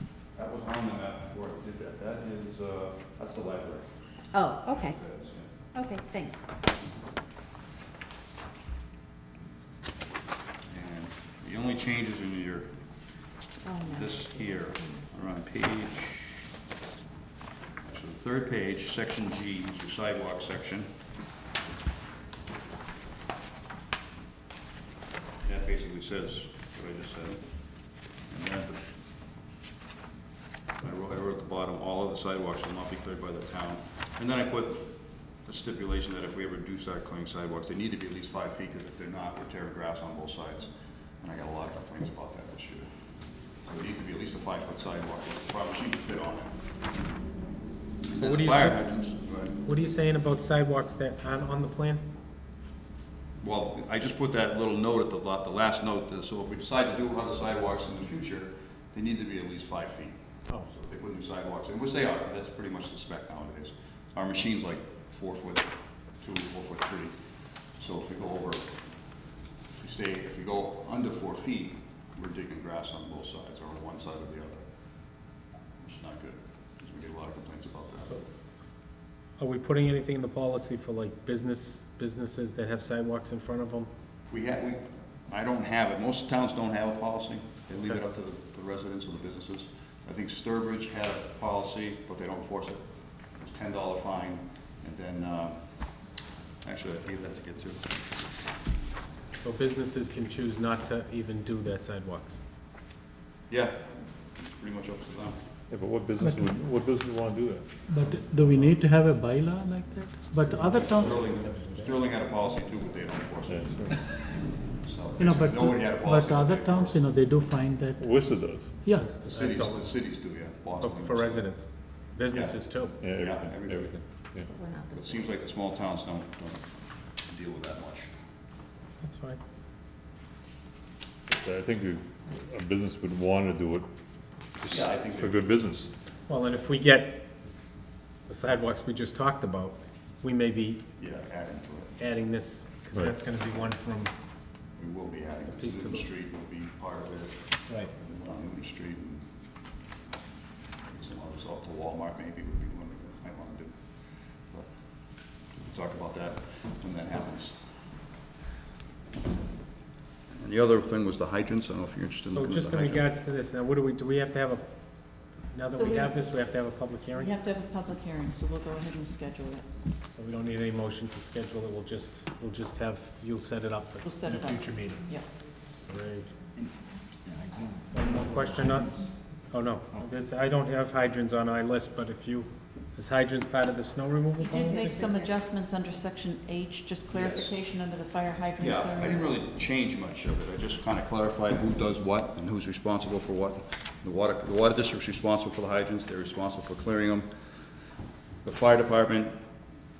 found the map before I did that. That is, uh, that's the library. Oh, okay, That is, yeah. okay, thanks. Oh, And the only changes in your, Oh, no. this here, are on page, so the third page, section G, is your sidewalk section. That basically says what I just said. And then at the- I wrote, I wrote at the bottom, all of the sidewalks will not be cleared by the town. And then I put the stipulation that if we ever do start clearing sidewalks, they need to be at least five feet, because if they're not, we're tearing grass on both sides. And I got a lot of complaints about that this year. So it needs to be at least a five-foot sidewalk, with a proper sheet to fit on it. What do you Fire say- hydrants, but- What are you saying about sidewalks that aren't on the plan? Well, I just put that little note at the, lot- the last note, that- so if we decide to do other sidewalks in the future, they need to be at least five feet. So if they put new sidewalks, in, which they are, that's pretty much the spec nowadays. Our machine's like four foot two, four foot three. So if we go over, if we stay, if we go under four feet, we're digging grass on both sides, or on one side or the other. Which is not good, because we get a lot of complaints about that. Are we putting anything in the policy for like business, businesses that have sidewalks in front of them? We have, we, I don't have it, most towns don't have a policy, they leave it up to the the residents or the businesses. I think Sturbridge had a policy, but they don't enforce it. It was ten dollar fine, and then, uh, actually, I gave that to get to. So businesses can choose not to even do their sidewalks. Yeah, it's pretty much up to them. Yeah, but what business would, what business would wanna do that? But do we need to have a bylaw like that? But other towns, Sterling, Sterling had a policy too, but they don't enforce it, so. you know, but, Nobody had a policy. but other they- towns, you know, they do find that, Worcester does, yeah, The cities, the cities do, yeah, Boston. For residents, businesses too. yeah, everything, everybody. everything, yeah. We're not the It same. seems like the small towns don't, don't deal with that much. That's fine. So I think a- a business would wanna do it Yeah, I think for good business. Well, and if we get the sidewalks we just talked about, we may be Yeah, adding to it. adding this, because Right. that's gonna be one from, We will be adding, because Piece to Newton the- Street will be part of it, right, and on Newton Street. and Some others off to Walmart maybe would be one that might want to do. But we'll talk about that when that happens. And the other thing was the hydrants. I don't know if you're interested in So looking at just the in hydrant. regards to this, now what do we, do we have to have a, now that So we we- have this, we have to have a public We hearing? have to have a public hearing, so we'll go ahead and schedule it. So we don't need any motion to schedule it, we'll just, we'll just have, you'll set it up We'll set in a it up. future meeting. Yep. Great. One more question on, oh no, This- I don't have hydrants on my list, but if you, is hydrants part of the snow removal We did policy? make some adjustments under section H, just clarification under the fire hydrant. Yeah, I clearing. didn't really change much of it. I just kind of clarified who does what and who's responsible for what. The water, the water district's responsible for the hydrants, they're responsible for clearing them. The fire department,